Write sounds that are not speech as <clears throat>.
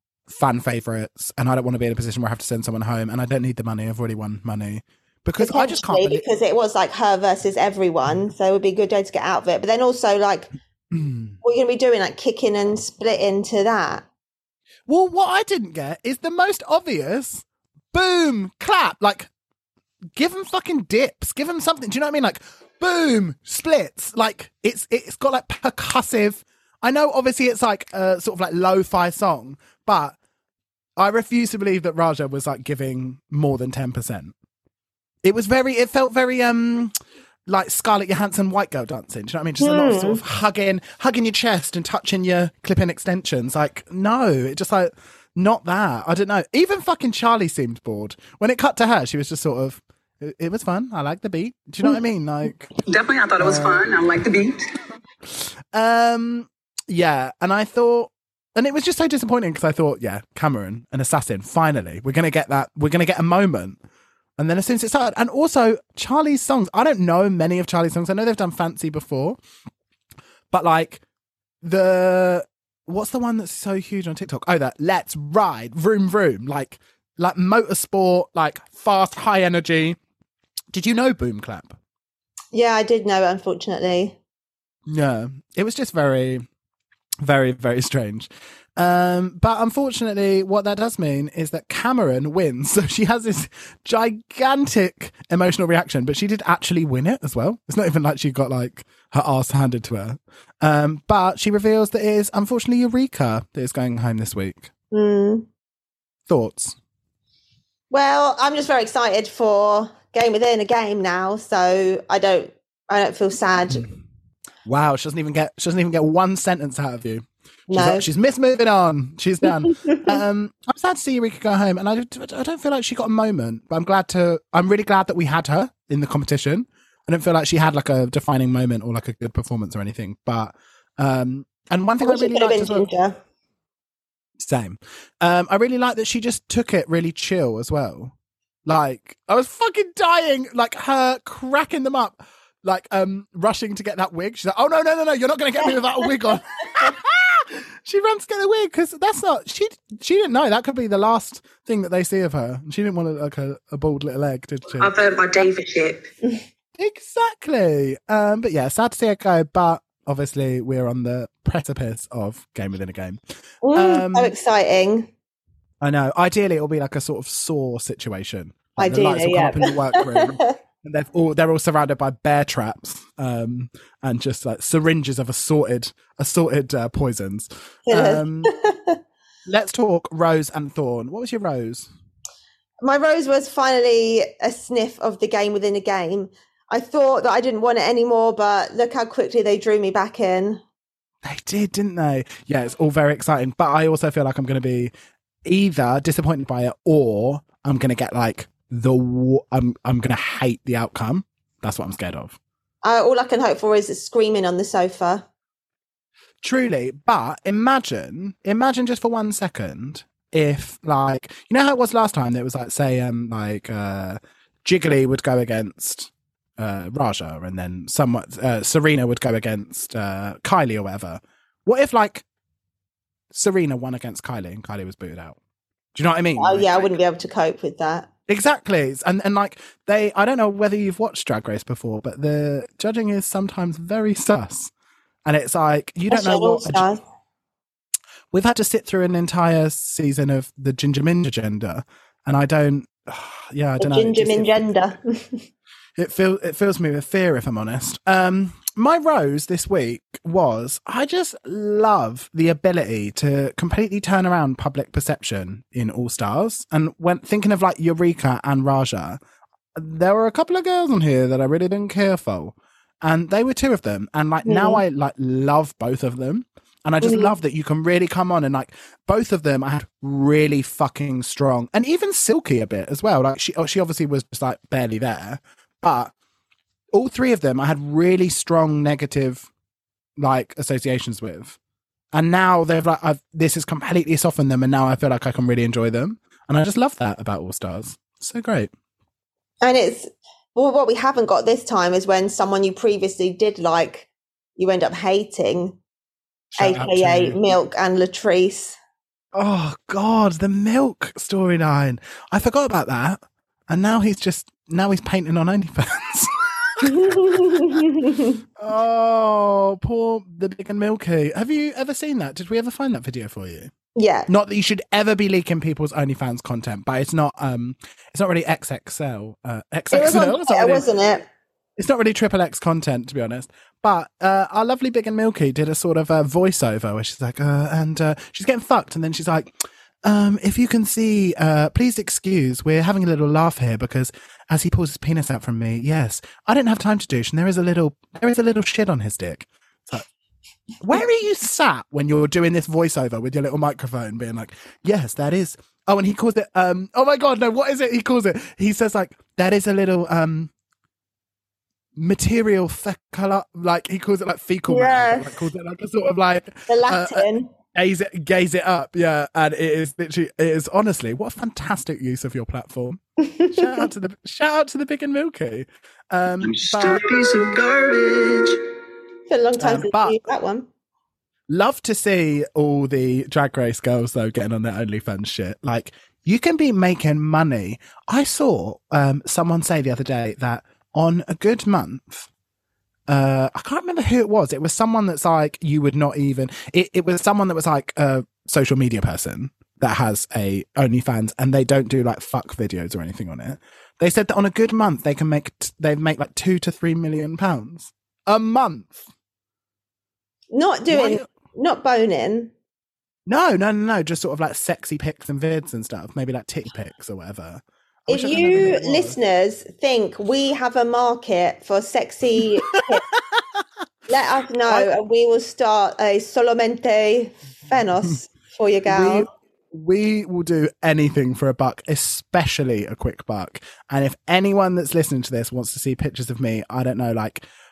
fan favorites and I don't want to be in a position where I have to send someone home and I don't need the money. I've already won money. Because I just can't believe. because it was like her versus everyone, so it would be a good day to get out of it. But then also, like, <clears throat> what are you going to be doing? Like kicking and splitting to that? Well, what I didn't get is the most obvious boom, clap. Like, give them fucking dips. Give them something. Do you know what I mean? Like, boom, splits. Like, it's it's got like percussive. I know, obviously, it's like a sort of like lo-fi song, but I refuse to believe that Ra'Jah was like giving more than ten percent. It was very. It felt very um like Scarlett Johansson white girl dancing. Do you know what I mean? Just a lot of sort of hugging, hugging your chest and touching your clip-in extensions. Like, no, it just like not that. I don't know. Even fucking Charli seemed bored when it cut to her. She was just sort of. It, it was fun. I like the beat. Do you know what I mean? Like, Definitely, I thought it was fun. I like the beat. um, yeah. And I thought, and it was just so disappointing because I thought, yeah, Cameron, an assassin. Finally, we're gonna get that. We're gonna get a moment. And then as soon as it started, and also Charli's songs, I don't know many of Charli's songs. I know they've done Fancy before, but like the what's the one that's so huge on TikTok? Oh, that Let's Ride, Vroom Vroom, like like motorsport, like fast, high energy. Did you know Boom Clap? Yeah, I did know. Unfortunately, Yeah, it was just very, very, very strange. Um, but unfortunately, what that does mean is that Cameron wins. <laughs> So she has this gigantic emotional reaction, but she did actually win it as well. It's not even like she got like her ass handed to her. Um, but she reveals that it is unfortunately Eureka that is going home this week. Mm. Thoughts? Well, I'm just very excited for game within a game now, so I don't I don't feel sad. <clears throat> Wow, she doesn't even get she doesn't even get one sentence out of you. She's, No. she's missed moving on. She's <laughs> done. um, I'm sad to see Eureka go home, and I, don't- I don't feel like she got a moment. But I'm glad to. I'm really glad that we had her in the competition. I don't feel like she had like a defining moment or like a good performance or anything. But um, and one thing I, it really liked as well. Ginger. Same. Um, I really like that she just took it really chill as well. Like I was fucking dying, like her cracking them up, like um rushing to get that wig. She's like, "Oh no, no, no, no! You're not going to get me without a wig on." <laughs> <laughs> <laughs> she runs to get the wig because that's not she. She didn't know that could be the last thing that they see of her. She didn't want to like a, a bald little egg, did she? I've earned my Davidship. Exactly. Um, but yeah, sad to see her go. But obviously, we're on the precipice of game within a game. Mm, Um, so exciting. I know. Ideally, it'll be like a sort of saw situation. Like the Ideally, lights will come yeah. up in the workroom, <laughs> and they've all they're all surrounded by bear traps, um, and just like syringes of assorted assorted uh, poisons. Um, <laughs> let's talk Rose and Thorn. What was your Rose? My rose was finally a sniff of the game within a game. I thought that I didn't want it anymore, but look how quickly they drew me back in. They did, didn't they? Yeah, it's all very exciting. But I also feel like I'm going to be either disappointed by it or I'm going to get like the I'm I'm going to hate the outcome. That's what I'm scared of. Uh, all I can hope for is screaming on the sofa. Truly, but imagine, imagine just for one second if like you know how it was last time. There was like say um like uh Jiggly would go against uh Ra'Jah, and then somewhat uh, Serena would go against uh Kylie or whatever. What if like Serena won against Kylie and Kylie was booted out? Do you know what I mean? Oh Like- yeah, I wouldn't be able to cope with that. Exactly. And and like they I don't know whether you've watched Drag Race before, but the judging is sometimes very sus. And it's like you don't know what a we've had to sit through an entire season of the Ginger Minj agenda, and I don't. <sighs> Yeah, I don't know. It, ginger it, gender. <laughs> it feels it fills me with fear, if I'm honest. Um, my rose this week was I just love the ability to completely turn around public perception in All Stars. And when thinking of like Eureka and Ra'Jah, there were a couple of girls on here that I really didn't care for. And they were two of them. And like now mm. I like love both of them. And I just mm. love that you can really come on and like both of them I had really fucking strong and even Silky a bit as well. Like she oh, she obviously was just like barely there. But all three of them I had really strong negative like associations with. And now they've like I've this has completely softened them and now I feel like I can really enjoy them. And I just love that about All Stars. So great. And it's well, what we haven't got this time is when someone you previously did like, you end up hating, Shout aka Milk and Latrice. Oh God, the milk storyline. I forgot about that. And now he's just now he's painting on OnlyFans. <laughs> <laughs> <laughs> oh, poor the big and milky. Have you ever seen that? Did we ever find that video for you? yeah, Not that you should ever be leaking people's OnlyFans content, but it's not um it's not really XXL. Uh XXL. it was on It's not really- wasn't it? it's not really triple X content to be honest. But uh, our lovely Big and Milky did a sort of a voiceover where she's like, uh, and uh, she's getting fucked, and then she's like, um, if you can see, uh, please excuse, we're having a little laugh here because as he pulls his penis out from me, yes, I didn't have time to douche, and there is a little, there is a little shit on his dick. Like, where are you sat when you're doing this voiceover with your little microphone, being like, yes, that is. Oh, and he calls it. Um. Oh my god, no! What is it? He calls it. He says like that is a little um material fecal like he calls it like fecal matter, Yes. like calls it like a sort of like The uh, Latin. Gaze it gaze it up yeah and it is literally it is honestly what a fantastic use of your platform <laughs> shout out to the shout out to the big and milky um but piece of garbage. it's been a long time um, since but- that one. love to see all the drag race girls though getting on their OnlyFans shit. Like you can be making money. I saw um someone say the other day that on a good month, uh I can't remember who it was. It was someone that's like you would not even it, it was someone that was like a social media person that has a OnlyFans and they don't do like fuck videos or anything on it. They said that on a good month they can make t- they make like two to three million pounds a month. Not doing, not boning. No, no, no, no. Just sort of like sexy pics and vids and stuff. Maybe like titty pics or whatever. If wish I could remember who you listeners think we have a market for sexy, let us <laughs> know I- and we will start a solamente fenos for your gal. we, we will do anything for a buck, especially a quick buck. And if anyone that's listening to this wants to see pictures of me, I don't know, like